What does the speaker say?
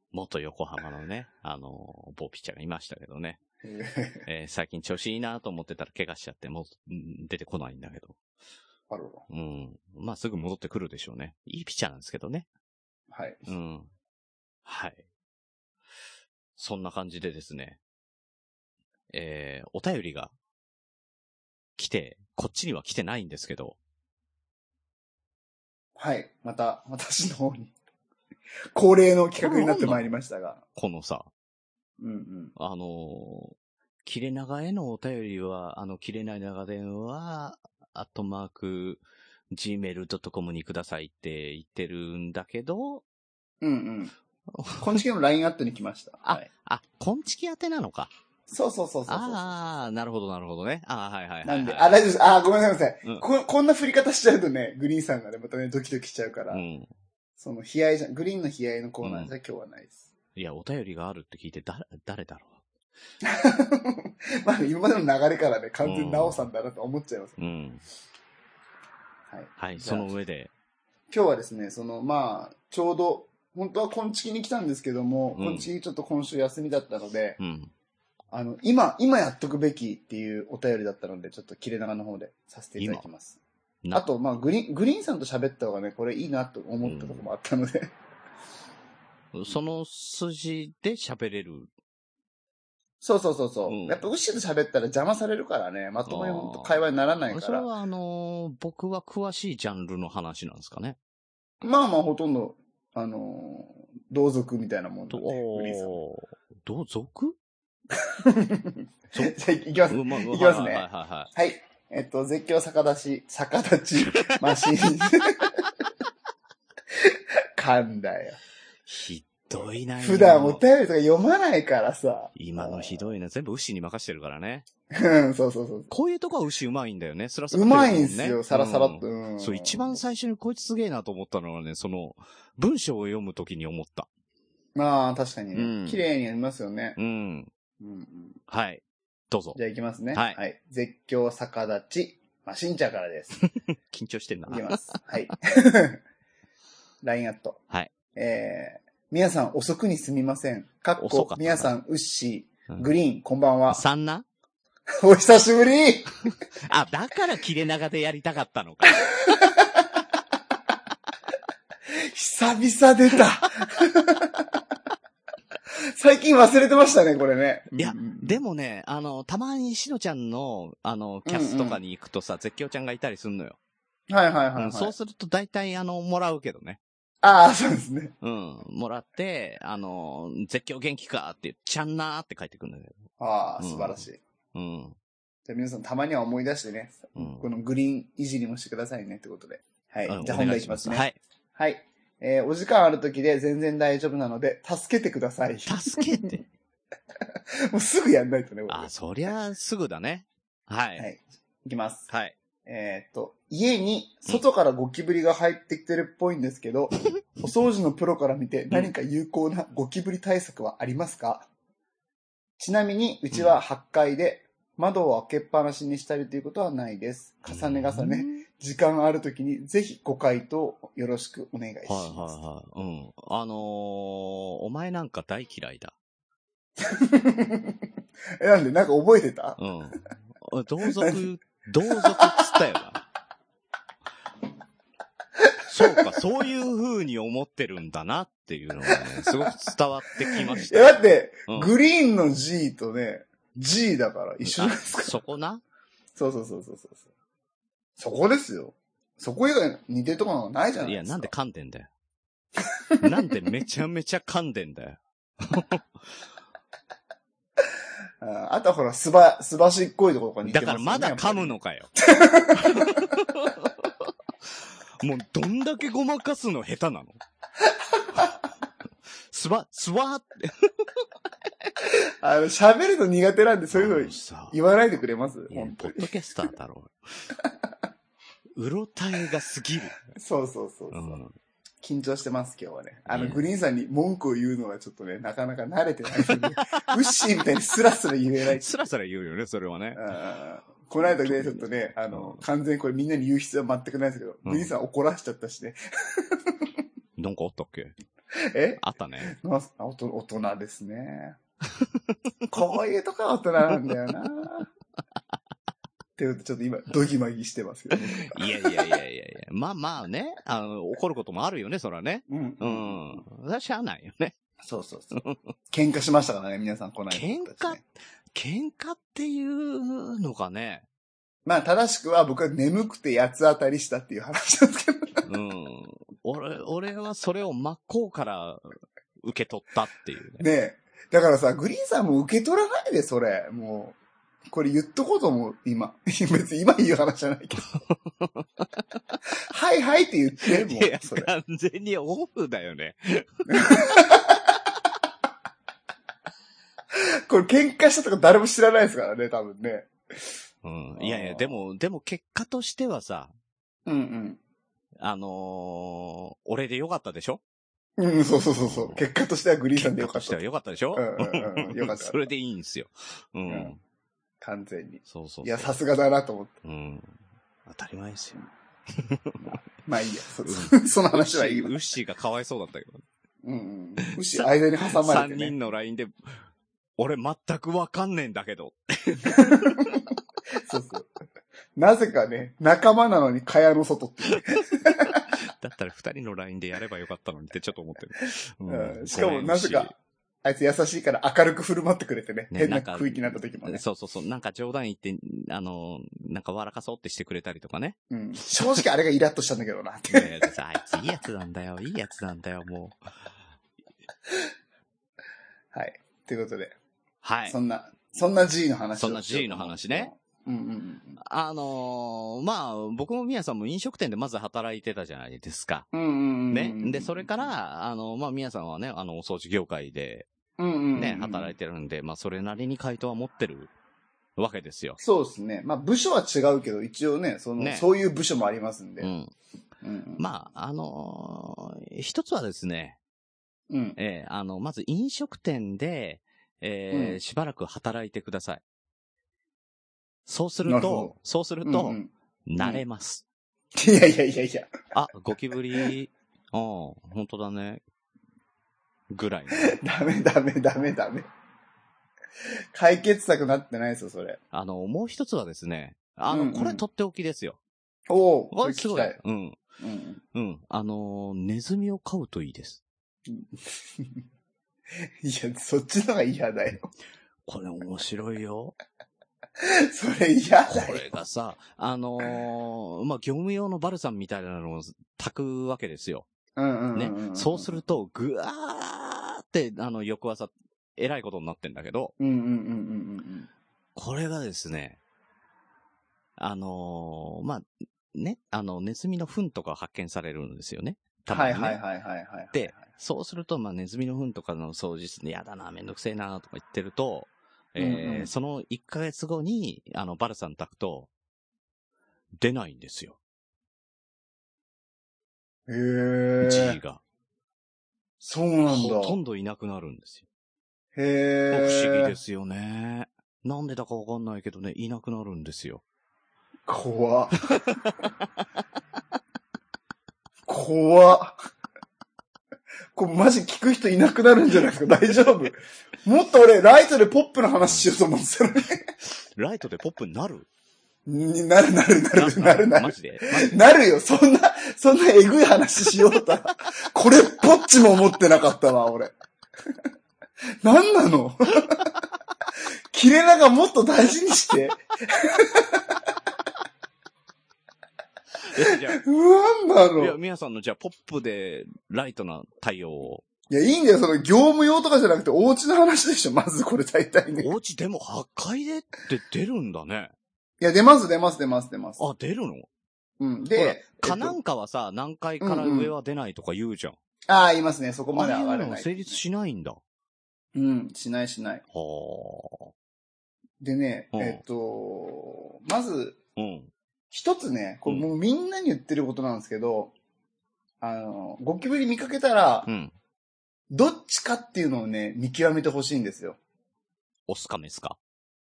元横浜のね、あのー某ピッチャーがいましたけどね。えー最近調子いいなと思ってたら怪我しちゃって、もううん出てこないんだけど。 あるうん。まあ、すぐ戻ってくるでしょうね。いいピッチャーなんですけどね。はい。うん。はい。そんな感じでですね。えーお便りが来て、こっちには来てないんですけど。はい。また、私の方に。恒例の企画になってまいりましたが。このさ、うんうん。あの、切れ長へのお便りは、あの、切れない長電話、アットマーク、gmail.com にくださいって言ってるんだけど、うん うん。こんちきの LINE アットに来ました。あはい。あ、こんちき宛てなのか。そうそうそうそうそう。ああ、なるほど、なるほどね。ああ、はいはいはい、は。ないんで、あ、大丈夫です。あー、ごめんなさい、うごめんんなさい。ここんな振り方しちゃうとね、グリーンさんがね、またね、ドキドキしちゃうから、うん。その、悲哀じゃん、グリーンの悲哀のコーナーじゃ今日はないです。 いや、お便りがあるって聞いて、誰、誰だろまあ、今までの流れからね、完全にナオさんだなと思っちゃいます。う。うん。はい。はい、じそゃあの上で。今日はですね、その、まあ、ちょうど、本当はこんちきに来たんですけども、うんこんちきちょっと今週休みだったので、うん。あの、今、今やっとくべきっていうお便りだったので、ちょっと切れ長の方でさせていただきます。なあと、まあ、グリーン、グリーンさんと喋った方がね、これいいなと思ったところもあったので、その筋で喋れる。そうそうそうそう。うんやっぱ、ウッシーと喋ったら邪魔されるからね、まともに本当会話にならないかそれら。はあのー僕は詳しいジャンルの話なんですかね。まあまあ、ほとんど、あのー同族みたいなもんとだね、グリーンさん。おーどう、族 じゃあ、いきます。うんまあいきますはいはいはいねはい。はい。えっと、絶叫逆立ち、逆 立ち、マシン。噛んだよ。ひどいな普段お便りとか読まないからさ。今のひどいな。全部牛に任してるからね。うん、そうそうそう。こういうとこは牛うまいんだよね。スラスラう食まべいるもんねすよ、さらさらっと。うんうん。そう、一番最初にこいつすげえなと思ったのはね、その、文章を読むときに思った。まあ、確かにうんね。綺麗にやりますよね。うん。うんうんはい。どうぞじ。ゃあ、いきますね。はいはい。絶叫逆立ち、マシンチャからです。 緊張してんな。いきます。はい。LINE アット。はい。えー、皆さん遅くにすみません。かっ遅かこっ、たな皆さん、ウッシうー、んグリーン、こんばんは。 3なお久しぶりあ、だから切れ長でやりたかったの か。久々出た 最近忘れてましたね、これね。いやうんうん、でもね、あの、たまにしのちゃんの、あの、キャスとかに行くとさ、絶叫ちゃんがいたりすんのよ。はいはいはい、はういんそうすると大体、あの、もらうけどね。ああ、そうですね。うん。もらって、あの、絶叫元気かって、ちゃんなーって書いてくるんだよ。ああ、うん素晴らしい。うん。じゃあ皆さん、たまには思い出してね、うんこのグリーンいじりもしてくださいね、ってことで。はい。うんじゃおあ本願題いいきますね。はい。はい。えーお時間ある時で全然大丈夫なので、助けてください。助けて。 もうすぐやんないとね、あ、僕。そりゃ、すぐだね。は。はいいいきます。はい。えーっと、家に外からゴキブリが入ってきてるっぽいんですけ ど、お掃除のプロから見て何か有効なゴキブリ対策はありますかちなみに、うちは8階で、窓を開けっぱなしにしたりということはないです。重ね重ね、ね。時間あるときにぜひご回答よろしくお願いしはいます。はいはい。うん。あのー、お前なんか大嫌いだ。 え、なんで、なんか覚えてたうん。 お同族、同族っつったよな。 そうか、そういう風に思ってるんだなっていうのがね、すごく伝わってきましい た。や、だって、うんグリーンの G とね、G だから一緒じゃないですかあ。そこなそうそうそうそうそうそう。そこですよ。そこ以外似てるところなんかないじゃないいでや、すか。なんで噛んで んだよ。なんでめちゃめちゃ噛んでんだよ。ああとはほら、すば、すばしっこいところが似てだますからよまだね。噛むやっのかよ。もうどんだけごまかすの下手なの すわ、すわーって。ぱり。あの、喋るの苦手なんで、そういうのさ言わないでくれますいや本当ポにッ。ドキャスターだろう。うろたえが過ぎる。そうそうそうそうう、ん。緊張してます、今日はね。あの、ねグリーンさんに文句を言うのはちょっとね、なかなか慣れてないんでね、ウッシーみたいにスラスラ言 えない。すらすら言うよね、それはね。あーこの間ね、ちょっとね、あの、完全にこれみんなに言う必要は全くないですけど、うんグリーンさん怒らしちゃったしね。なんかあったっけえあったね。まあ、おと大人ですね。 こういうとこが大人なんだよな。っていうことでちょっと今、ドギマギしてますけど、ね。いやいやいやいやいや。まあまあね。あの、怒ることもあるよね、そらね。うん。うん。それはしゃあないよね。そうそうそう。喧嘩しましたからね、皆さんこの間。喧嘩、喧嘩っていうのかね。まあ、正しくは僕は眠くて八つ当たりしたっていう話なんですけど。うん。俺、俺はそれを真っ向から受け取ったっていうね。ねえ。だからさ、グリーンさんも受け取らないで、それ。もう。これ言っとこうと思う、今。 別に今言う話じゃな いけど。はいはいって言って、もいやう、それ。完全にオフだよね。これ喧嘩したとか誰も知らないですからね、多分ね。うん。あーいやいや、でも、でも結果としてはさ、うんあのー俺でよかったでしょうん。うん、そうそうそうそう。結果としてはグリーンさんでよかっ結果としてたは。よかったでしょうんうんうんよかったそれでいいんですよ。うん。うん完全に。そうそうそう。いや、さすがだなと思って。うん。当たり前ですよ。まあいいや、そうその 話はいいウわ。ッシーがかわいそうだったけど。うんうん。むしろ間に挟ま3れてね人。の LINE で、俺全くわかんねえんだけど。そうそう。なぜかね、仲間なのに蚊帳の外っていうね。だったら2人の LINE でやればよかったのにってちょっと思ってる。うんしかもなぜか、あいつ優しいから明るく振る舞ってくれてね。ね変ななんか空気になった時もね。そうそうそう。なんか冗談言って、あの、なんか笑かそうってしてくれたりとか ね。うん。正直あれがイラッとしたんだけどなって。いやいやあいついいやつなんだよ、いいやつなんだよ、もう。はい。ということで、はいそ。んな、そんな G の話をそんな G の話ね。うんうんうん。あのーまあ、僕もみやさんも飲食店でまず働いてたじゃないですか。うんうんうん。ね。で、それから、あの、まあ、みやさんはね、あの、お掃除業界でうんうんうん、ね、働いてるんで、まあ、それなりに回答は持ってるわけですよ。そうですね。まあ、部署は違うけど、一応ね、その、ねそういう部署もありますんで。ううんん。うん、まあ、あのー一つはですね、うん。えーあの、まず飲食店で、えーうんしばらく働いてください。そうするなるほとど、そうするうんとう、ん慣れます。いやいやいやい や。あ、ゴキブリ、 ああ、本当だね。ぐらいの。ダメダメダメダメ。解決策なってないですよ、それ。あの、もう一つはですね、あの、うんうんこれとっておきですよ。おお、こそれれ聞すきごいたい。。うん。うんうん。あのー、ネズミを飼うといいです。うん。いや、そっちのが嫌だよ。 これ面白いよ。それ嫌こだよ。れがさ、あのーまあ、業務用のバルサンみたいなのを炊くわけですよ。うんうんねん。んそうす。ると、ぐわーって、あの、翌朝、えらいことになってんだけど、うんうんうんうんこれがですね、あのーまあ、ね、あの、ネズミの糞とか発見されるんですよね。うたん。まはにいねはいはいはいはい。で、そうすると、まあ、ネズミの糞とかの掃除室で、やだな、めんどくせえな、とか言ってると、えーうんうんその1ヶ月後に、あの、バルサン炊くと、出ないんですよ、へ G え。が。そうなんだ。ほとんどいなくなるんですよ。へ不え。思議ですよね。なんでだかわかんないけどね、いなくなるんですよ。怖っ怖っこれマジ聞く人いなくなるんじゃないですか大丈夫もっと俺、ライトでポップの話しようと思ってたのライトでポップになるに。になるな るなるなるなマる。ジでマジでなるよ、そんな、そんなえぐい話しようとは。これっぽっちも思ってなかったわ、俺。なんなの切れ長もっと大事にして。えじゃなんだあろいうや、。みやさんの、じゃあ、ポップで、ライトな対応 を。いや、いいんだよ、その業務用とかじゃなくて、お家の話でしょ、まずこれ大体ね。お家でも破壊でって出るんだね。いや、出ます、出ます、出ます、出ます。あ、出るのうん。ほらで、かなえっんかはさ、何階から上は出ないとか言うじゃん。とああ、いますね、そこまでああい上うがれのな。はい成立しないんだ。はうん、しないしない。でね、うんえっと、まず、あ。うん。一つね、これうんもうみんなに言ってることなんですけど、あの、ゴキブリ見かけたらう、ん。どっちかっていうのをね、見極めてほしいんですよ。オスかメスか。